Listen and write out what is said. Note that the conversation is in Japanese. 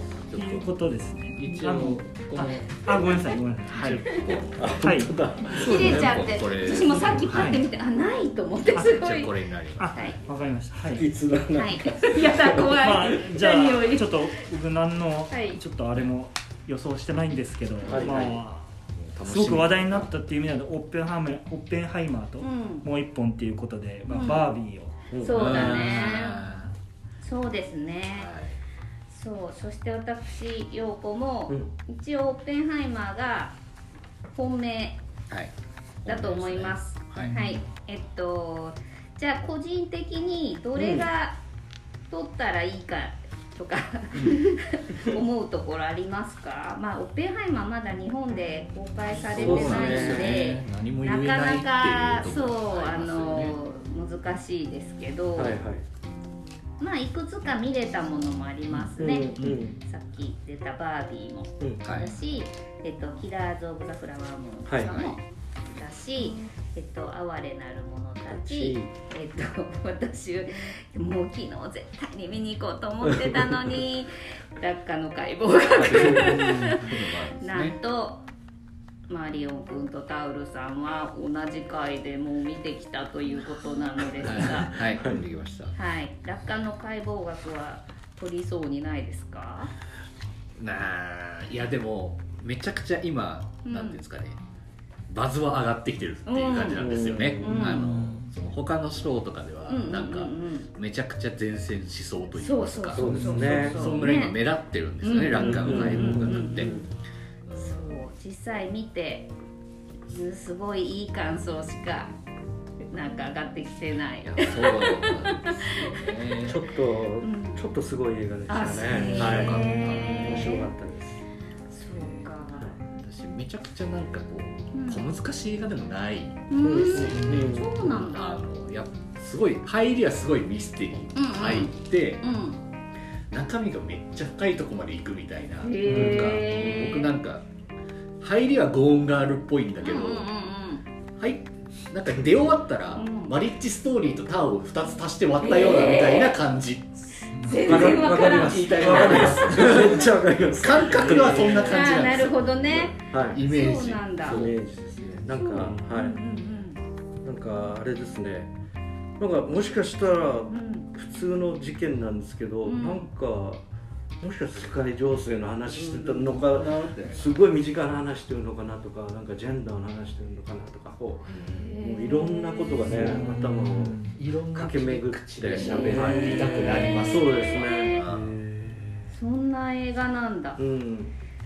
ということですね。一あ応のこのあごめんなさいごめんなさい。はい。はい。切れちゃってこれ私もさっきパッて見て、あないと思ってあすごじゃあいこれになりますあはいわかりました。はい。いつだな、はいやだ怖い、まあじゃ何よありちょっと僕何のはいちょっとあれも予想してないんですけど、はいまあ楽しすみごく話題になったっていう意味ではオッペンハイマーオッペンハイマーとうん、もう一本っていうことで、まあうんバービーをうんそうだねあそうですね、ーはいそうそして私陽子も、うん一応オッペンハイマーが本命はいだと思います。はい、はい、えっとじゃあ個人的にどれが取ったらいいかとか、 思うところありますか？まあオッペンハイマーまだ日本で公開されてないそうなんのですよで、何も言なえかないなかっていうそところうがありますよねの難しいですけど、はいはいまあいくつか見れたものもありますね。うんうんさっき出たバービーもうんはいだし、えっとキラーズオブザフラワームーンとはいかもだし、えっと哀れなる者たち、えっと私もう昨日絶対に見に行こうと思ってたの に落下の解剖がなはんと、マリオン君とタウルさんは同じ回でもう見てきたということなのですが、い、はい、できました。はい、落下の解剖学は取りそうにないですか？なあ、いやでもめちゃくちゃ今、うんなんていうんですかね、バズは上がってきてるっていう感じなんですよね。うんあのその他のショーとかではなんかめちゃくちゃ前線しそうといいそうますそうか、そうそうですねそんぐらい今目立ってるんですよね、うんラッカーの解放がなんて。ううんんそう実際見てすすごいいい感想しかなんか上がってきてないいやそうなんでちすょっよね。と、んちょっとすごい映画でしたね。あはい、そう面白かったです。そうか私めちゃくちゃなんかこうんう小難しい映画でもない。うんうんそうなんあだのやっぱすごい入りはすごいミステリー入って、うん中身がめっちゃ深いとこまで行くみたいな,、へーなんか僕なんか入りはゴーンガールっぽいんだけど、うんうんうんはいなんか出終わったら、うんマリッジストーリーとターンを2つ足して割ったようなみたいな感じ、全然わからんます言いたいわか ります。めっちゃわかります。感覚はそんなあ感じーなんなでるすよほどねはい。イメージそうなんだイメージですね。なんか、そうはうんい。なんかあれですね。なんかもしかしたらうんうん普通の事件なんですけど、うんなんかもしかして世界情勢の話してたのか、なんてすごい身近な話してるのかなとかなんかジェンダーの話してるのかなとかこうもういろんなことがね頭をいろんな駆け巡ってで喋喋りたくなりますそうですねへーそんな映画なんだうん